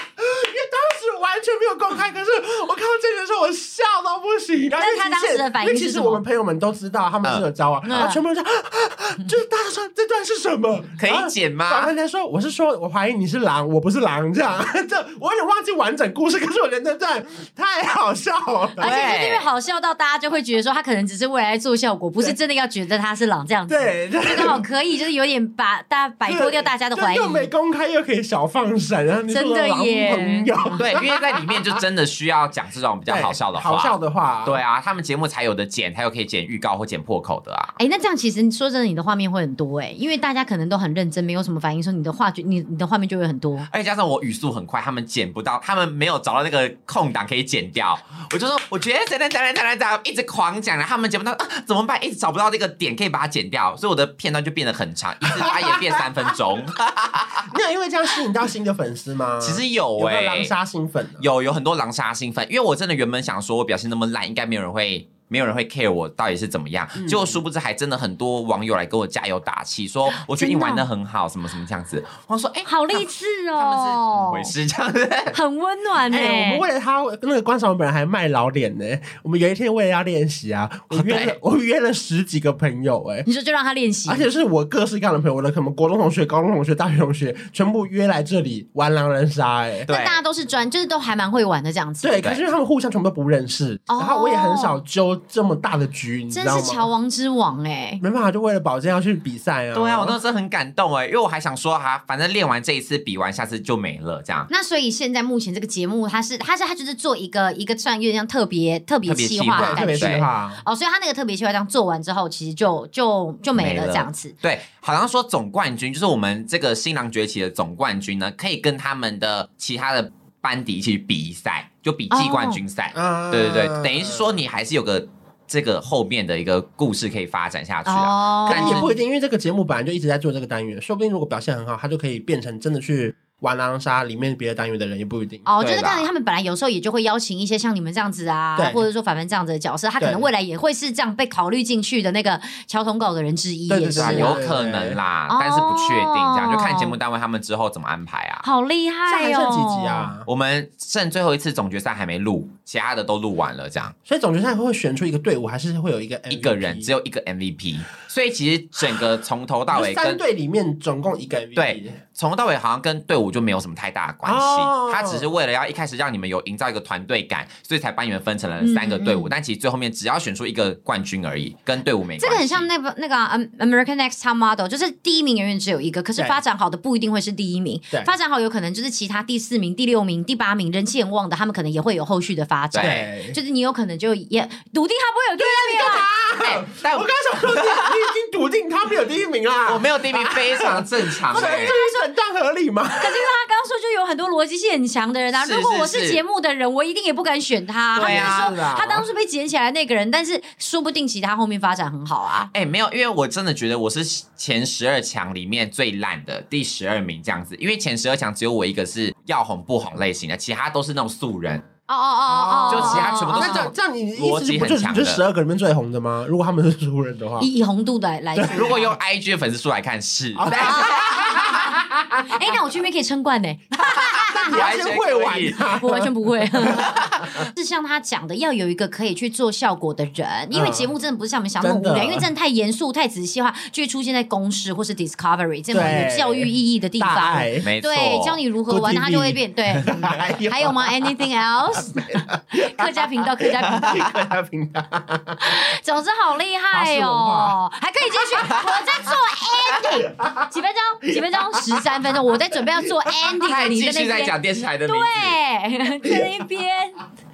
因为当时完全没有公开，可是我看到这个的时候，我笑到不行。然后因为那他当其实时的反应因为是其实什么我们朋友们都知道他们是有交往，嗯然后全部人就、啊啊就是大家说这段是什么？嗯可然后以剪然后吗？他说：“我是说，我怀疑你是狼，我不是狼。”这样， 这我有点忘记完整故事，可是我觉得那段太好笑而哎了。且就是因为好笑到大家就会觉得说他可能只是为了来做效果，不是真的要觉得他是狼这样子。，对，就这刚好可以就是有点把大家摆脱掉大家的怀疑就。又没公开，又可以小放闪，然后你是我真的狼耶朋友，对，因为在里面就真的需要讲这种比较好笑的对好笑话。的话，对啊，他们节目才有的剪，才有可以剪预告或剪破口的啊。哎，那这样其实说真的，你的画面会很多哎、因为大家可能都很认真，没有什么反应，说你的话就你你的画面就会很多。而且加上我语速很快，他们剪不到，他们没有找到那个空档可以剪掉。我就说，我觉得怎样怎样怎样怎样，一直狂讲，然后他们剪不到、啊，怎么办？一直找不到那个点可以把它剪掉，所以我的片段就变得很长，一次发言变三分钟。啊你有因为这样吸引到新的粉丝吗？其实有有没有哎、狼杀新粉呢？有有很多狼杀新粉，因为我真的原本想说我表现那么烂，应该没有人会。没有人会 care 我到底是怎么样，结果殊不知还真的很多网友来给我加油打气，说我觉得你真的哦玩的很好，什么什么这样子。我说，哎、好励志他们是怎么哦回，事这 样子？很温暖哎、哎、我们为了他那个观赏，我们本来还卖老脸呢、我们有一天为了要练习啊，我约了、哦对我约了十几个朋友哎、你说就让他练习，而且是我各式各样的朋友，我的可能国中同学、高中同学、大学同学，全部约来这里玩狼人杀、欸，哎。对但大家都是专，就是都还蛮会玩的这样子。哦对，可是因为他们互相全部都不认识，然后我也很少纠这么大的局，你知真道是乔吗？王之王哎、没办法，就为了保健要去比赛啊。对啊，我那时候很感动哎，因为我还想说哈、反正练完这一次，比完下次就没了这样。那所以现在目前这个节目，它是它是它就是做一个一个算有点像特别特别特别企企划划的对特感别哎对计觉。划，哦，所以他那个特别计划这样做完之后，其实就就就没没了了这样子。对，好像说总冠军就是我们这个新郎崛起的总冠军呢，可以跟他们的其他的班底一起比赛，就比季冠军赛。啊对对对，等于是说你还是有个这个后面的一个故事可以发展下去啊。哦，但但是也不一定，因为这个节目本来就一直在做这个单元，说不定如果表现很好，他就可以变成真的去玩狼人杀里面别的单元的人，也不一定。哦，就对是啦当然他们本来有时候也就会邀请一些像你们这样子啊对，或者说凡凡这样子的角色，他可能对未来也会是这样被考虑进去的那个敲通告的人之一，对对也是对啊，是有可能啦，对但是不确定，这哦样就看节目单位他们之后怎么安排啊。好厉这还害哦！剩几集？啊？我们剩最后一次总决赛还没录，其他的都录完了，这样所以总决赛会选出一个队伍，还是会有一个 MVP, 一个人只有一个 MVP，所以其实整个从头到尾就三跟队里面总共一个 MVP。对从头到尾好像跟队伍就没有什么太大的关系哦，他只是为了要一开始让你们有营造一个团队感，所以才把你们分成了三个队嗯伍，但其实最后面只要选出一个冠军而已，跟队伍没关系。这个很像那个那个啊、嗯 American Next Top Model，就是第一名永远只有一个，可是对发展好的不一定会是第一名对，发展好有可能就是其他第四名、第六名、第八名人气很旺的，他们可能也会有后续的发展。对，就是你有可能就也笃定他不会有第一名啊，哎，但我刚想说你，你已经笃定他没有第一名啦。我没有第 一名非常正常这哎这。是很大合理吗？可是因为他刚刚说就有很多逻辑性很强的人啊，是如果我是是是节目的人，我一定也不敢选他。对啊他是们啦说他当初被捡起来那个人，但是说不定其他后面发展很好啊。哎、没有，因为我真的觉得我是前十二强里面最烂的，第十二名这样子。因为前十二强只有我一个是要红不红类型的，其他都是那种素人。哦哦哦哦，就其他全部都是那这这样种这样，你的意思是不逻就辑很强你的就十二个里面最红的吗？如果他们是熟人的话，以以红度来来说，如果用 IG 的粉丝数来看是， 啊但哎，那我去那边可以称冠呢，但你要先会完全可以玩啊。 我完全不会。是像他讲的，要有一个可以去做效果的人，因为嗯节目真的不是像我们想的那么真无的聊，因为真的太严肃、太仔细的话，就会出现在公式或是 Discovery 这种对有教育意义的地大方。爱，没错，对，教你如何 Good 玩，它就会 TV 变对。还有吗？Anything else？客家频道，客家频道，客家频道，总之好厉害哦，还可以继续。我在做 ending，几分钟？几分钟？十三分钟。我在准备要做 ending，他了还你在继那续在边，讲电视台的名字。对，在那边